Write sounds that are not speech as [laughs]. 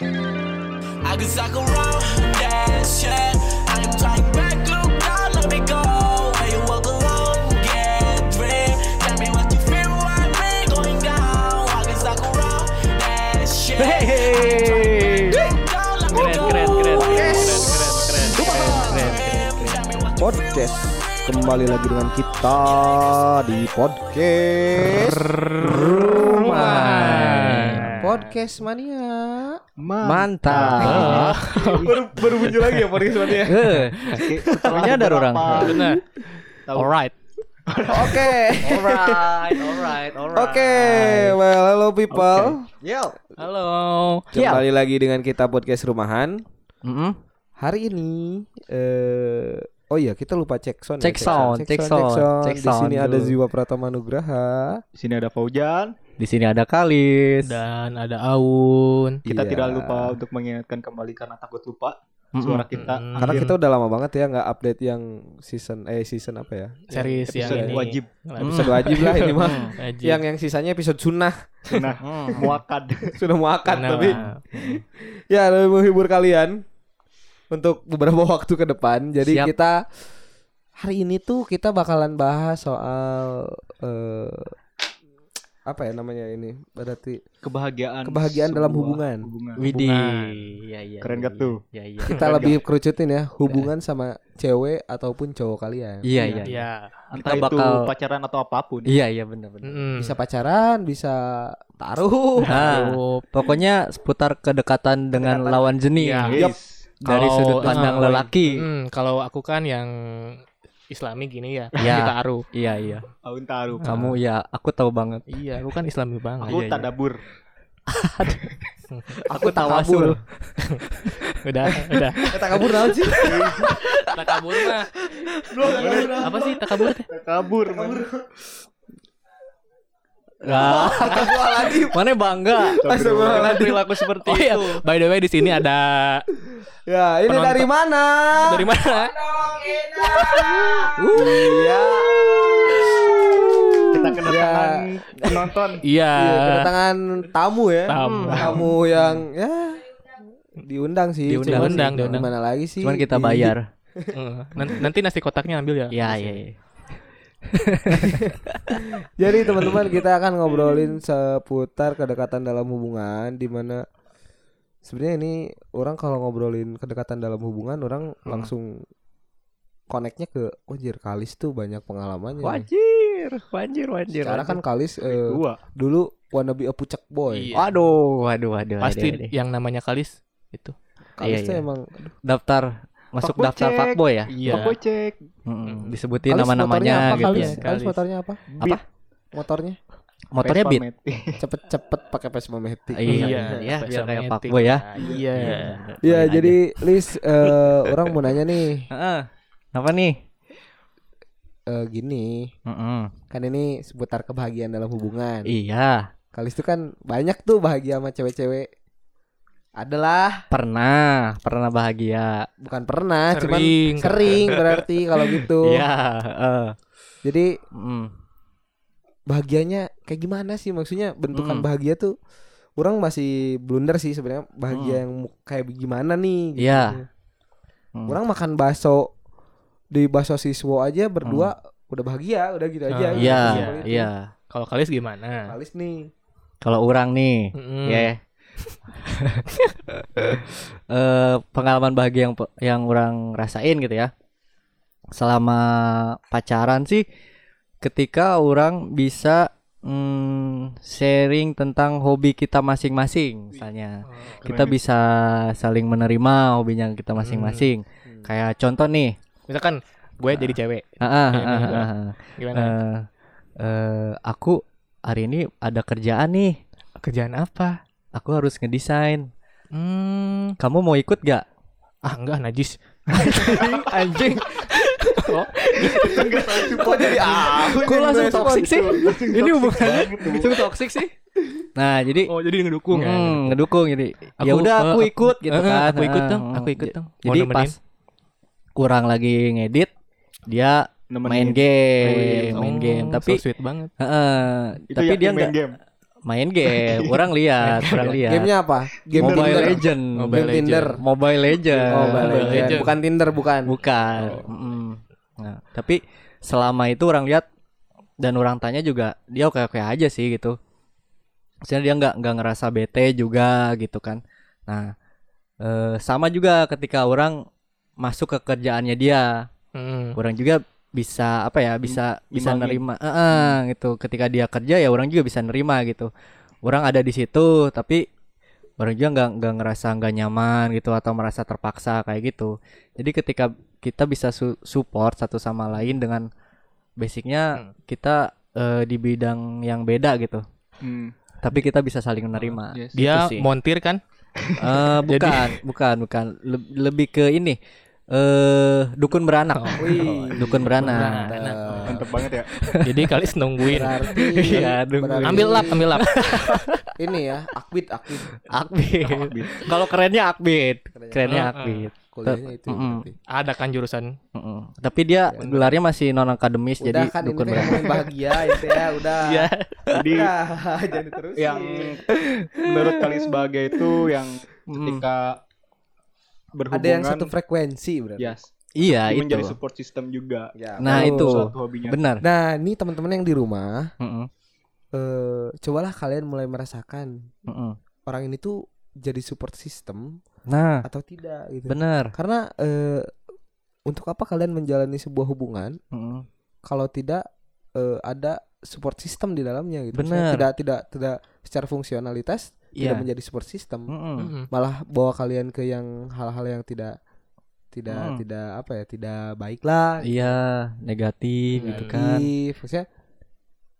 I can cycle around, dash, yeah. I am trying back, look down, let me go. Where you walk alone, get dream. Tell me what you feel, I'm me going down. I can cycle around, dash, yeah. Hey. Down, let me Keren, go. keren, keren, keren, Yes. keren, keren, keren, keren, keren, keren. podcast kembali lagi dengan kita di podcast podcast mania Mantap. baru baru muncul lagi ya podcast mania Eh, Punya ada orang. Benar. Alright. oke Alright, alright, alright. oke well hello people Halo. kembali lagi dengan kita podcast rumahan Mm-mm. hari ini eh Oh iya, kita lupa cek sound. ya, Cek sound, cek sound, cek Di sound sini ada dulu. Ziwa Pratama Nugraha. Di sini ada Faujan. Di sini ada Kalis. Dan ada Aun. Kita Iya. tidak lupa untuk mengingatkan kembali karena takut lupa Mm-mm. suara kita. Mm-mm. Karena kita udah lama banget ya nggak update yang season eh season apa ya? series yang Episode ini. wajib. Episode wajib lah ini mah. Hmm. [laughs] Wajib. Yang yang sisanya episode sunnah [laughs] Nah, muakat. sudah muakat Benar tapi lah. ya lebih menghibur kalian untuk beberapa [laughs] waktu ke depan. Jadi Siap. kita hari ini tuh kita bakalan bahas soal eh, apa ya namanya ini berarti Kebahagiaan. Kebahagiaan dalam sebuah hubungan. hubungan. Widih. Hubungan. Ya, Iya. ya, Keren ya, gak tuh? Ya, [laughs] ya. kita lebih kerucutin ya hubungan sama cewek ataupun cowok kalian Iya, iya. iya. Ya. Entah Kita itu bakal- pacaran atau apapun. Iya, iya benar benar. Mm-mm. bisa pacaran bisa taruh Nah, pokoknya seputar kedekatan dengan lawan jenis Iya. Yes. dari sudut Kalau- pandang Nah, lelaki. Hmm. Mm, kalau aku kan yang Islami gini ya, Ya. kita aru. Iya, iya. Aun Nah. taruh. Kamu ya, aku tahu banget. Iya, aku kan Islami banget. Aku iya, iya. tadabur. Aku kabur. tawasul. udah, udah. Kata Eh, kabur naon [laughs] sih? Takabur mah. Apa sih takabur? teh? Tadabur. man. Nah, mana bangga Astagfirullah. perilaku seperti itu. Oh, iya. By the way di sini ada Ya, ini Penonton. dari mana? dari Ah. mana? Iya. Kita kedatangan penonton. Iya. Iya, Ah. [laughs] kedatangan tamu ya. Tamu. Hmm, Tamu yang ya diundang sih. Diundang, Cuman diundang, di- diundang. Gimana lagi sih? Cuman kita Di- bayar. Heeh. Oh, Nan- Nanti nasi kotaknya ambil ya. Iya, iya, iya. Jadi teman-teman kita akan ngobrolin seputar kedekatan dalam hubungan di mana sebenarnya ini orang kalau ngobrolin kedekatan dalam hubungan orang Hmm. langsung koneknya ke wajir Kalis tuh banyak pengalamannya. Wajir, wajir, wajir. Secara kan Kalis eh, Dua. dulu wanna be a pucak boy. Iya. Waduh, waduh, waduh. Pasti waduh, waduh. yang namanya kalis itu. Kalis Iya, tuh iya. emang daftar masuk Fuckboy daftar check. fuckboy ya. Iya. Aku cek. Mm-mm, Disebutin Kalis nama-namanya motornya apa, gitu Kalis? ya. Kalis, Kalis. motornya apa? Apa? Motornya Motornya Vespa beat. Matic. cepet-cepet pakai Vespa Matic. Iya, ya, biar kayak fuckboy ya. Iya. Iya, Aja. jadi Lis eh, orang mau nanya nih Heeh. Apa nih? eh, gini, Mm-mm. kan ini seputar kebahagiaan dalam hubungan. Iya, Kalis tuh kan banyak tuh bahagia sama cewek-cewek. Adalah pernah, pernah bahagia. bukan pernah, cuman Sering. sering [laughs] berarti kalau gitu. Iya, heeh. Jadi Mm. bahagianya kayak gimana sih maksudnya bentukan Hmm. bahagia tuh orang masih blunder sih sebenarnya Hmm. bahagia yang mu- kayak gimana nih gitu. Iya. Hmm. Orang makan bakso di bakso siswo aja berdua udah bahagia, udah gitu aja. Ah, gitu. Hmm. Iya, Simpel itu. iya. Kalau kalis gimana? Kalis nih. Kalau orang nih, Mm-mm. [laughs] ya. Eh, pengalaman bahagia yang yang orang rasain gitu ya. Selama pacaran sih ketika orang bisa mm, sharing tentang hobi kita masing-masing misalnya. Kita Keren. bisa saling menerima hobinya kita masing-masing. Hmm. Kayak contoh nih, Misalkan gue jadi cewek. ah, ah, Iya, ah, iya, iya. ah, ah. Gimana? Eh, eh, aku hari ini ada kerjaan nih. Kerjaan apa? Aku harus ngedesain. Hmm, Kamu mau ikut gak? ah enggak najis. Anjing, Kok [laughs] jadi aku kok langsung toxic sih? Ini hubungannya langsung toxic sih. Nah, jadi Oh, jadi ngedukung mm, kan? ngedukung jadi Aku, ya udah eh, aku ikut gitu eh, kan. Aku ikut Eh, dong, eh, aku ikut dong. Jadi Mau nemenin? pas kurang lagi ngedit, dia nemenin. main game, Oh, Iya, main game. Oh, Tapi so sweet banget. Heeh, Itu tapi yakin dia main nggak game. main game. [laughs] Orang lihat, orang lihat. Gamenya apa? Iya. Game Mobile Tinder. Legend. Game Mobile Tinder. Legend. Mobile Legend. Oh, Mobile Mobile Legend. Legend. Bukan Tinder, bukan. Bukan. Mm. Nah, tapi selama itu orang lihat dan orang tanya juga dia oke oke aja sih gitu. Maksudnya dia nggak nggak ngerasa bete juga gitu kan. Nah, eh, sama juga ketika orang masuk ke kerjaannya dia, Hmm. orang juga bisa apa ya bisa bisa Imbangi. nerima eh, eh, gitu ketika dia kerja ya orang juga bisa nerima gitu orang ada di situ tapi orang juga nggak nggak ngerasa nggak nyaman gitu atau merasa terpaksa kayak gitu jadi ketika kita bisa su- support satu sama lain dengan basicnya kita eh, di bidang yang beda gitu Hmm. tapi kita bisa saling menerima Yes. gitu Dia sih. [laughs] montir kan? Eh, bukan bukan bukan Leb- lebih ke ini eh dukun beranak Wih. dukun beranak Mantap. Mantep banget ya. Jadi kali nungguin. Berarti [laughs] Iya, aduh. berarti Ambil lap, ambil lap. Ini ya, akbit, akbit. Akbit. Kalau kerennya Akbit. Kerennya Heeh. Akbit. Kuliahnya itu. ya, Mm-mm. berarti. Ada kan jurusan. Mm-mm. Tapi dia gelarnya masih non akademis Ya, Udah jadi kan ini dukun kan beranak. [laughs] ngomongin bahagia itu ya, udah. Iya. [laughs] Jadi Udah, jangan terusin. yang menurut kali sebagai itu yang Hmm. ketika berhubungan ada yang satu frekuensi berarti. yes, Iya, itu menjadi itu. support system juga. Ya. Nah, Kalau itu. suatu hobinya. Benar. Nah, ini teman-teman yang di rumah, Mm-mm. eh cobalah kalian mulai merasakan Mm-mm. orang ini tuh jadi support system Nah, atau tidak gitu. benar. Karena eh untuk apa kalian menjalani sebuah hubungan Mm-mm. kalau tidak eh, ada support system di dalamnya gitu. Maksudnya Bener. Tidak tidak tidak secara fungsionalitas Iya. tidak menjadi support system, Mm-mm. Mm-mm. malah bawa kalian ke yang hal-hal yang tidak tidak Hmm. tidak apa ya, tidak baik lah. Iya, negatif gitu Iya. kan. Ih, maksudnya